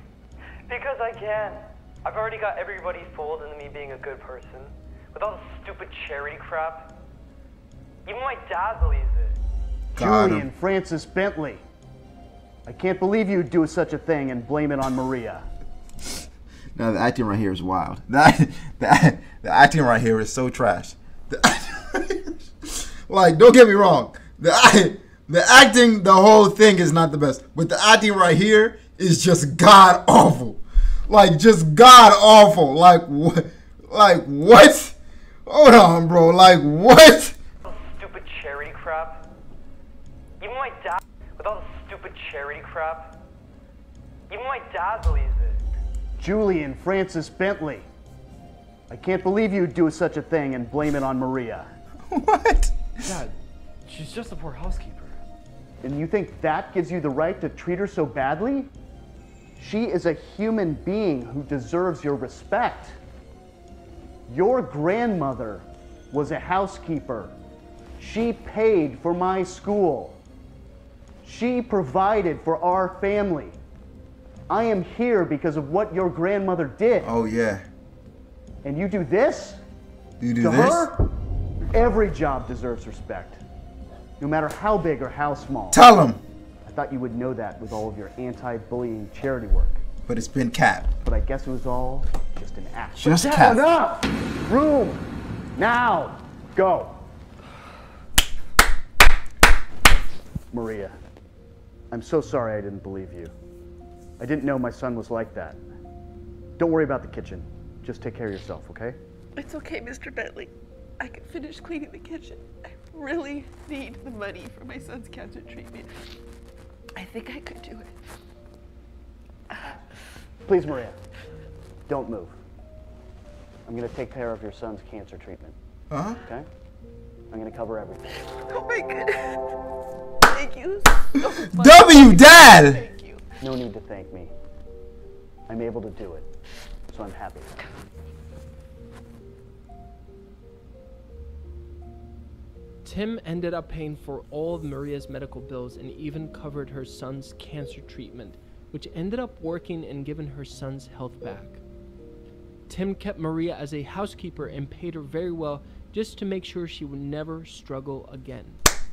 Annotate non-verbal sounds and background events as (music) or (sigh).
Because I can. I've already got everybody fooled into me being a good person. With all the stupid charity crap. Even my dad believes it. Got Julian him. Francis Bentley. I can't believe you'd do such a thing and blame it on Maria. (laughs) Now the acting right here is wild. (laughs) That the, the acting right here is so trash. (laughs) The, like, don't get me wrong. The the acting, the whole thing is not the best, but the acting right here is just god awful. Like, just god awful. Like what? Like what? Hold on, bro. Like what? Stupid charity crap. Even my dad. With all the stupid charity crap. Even my dad believes it. Julian Francis Bentley. I can't believe you'd do such a thing and blame it on Maria. (laughs) What? Dad, she's just a poor housekeeper. And you think that gives you the right to treat her so badly? She is a human being who deserves your respect. Your grandmother was a housekeeper. She paid for my school. She provided for our family. I am here because of what your grandmother did. Oh yeah. And you do this? You do to this? her? Every job deserves respect, no matter how big or how small. Tell him. I thought you would know that with all of your anti-bullying charity work, But it's been capped. but I guess it was all just an act. Just Dad, capped. Enough! Room! Now! Go! Maria, I'm so sorry I didn't believe you. I didn't know my son was like that. Don't worry about the kitchen. Just take care of yourself, okay? It's okay, Mr. Bentley. I can finish cleaning the kitchen. I really need the money for my son's cancer treatment. I think I could do it. Please, Maria, don't move. I'm gonna take care of your son's cancer treatment, Huh? okay? I'm gonna cover everything. Oh my goodness. Thank you so much. W Dad. Thank you. No need to thank me. I'm able to do it, so I'm happy. Tim ended up paying for all of Maria's medical bills and even covered her son's cancer treatment, which ended up working and giving her son's health back. Tim kept Maria as a housekeeper and paid her very well just to make sure she would never struggle again.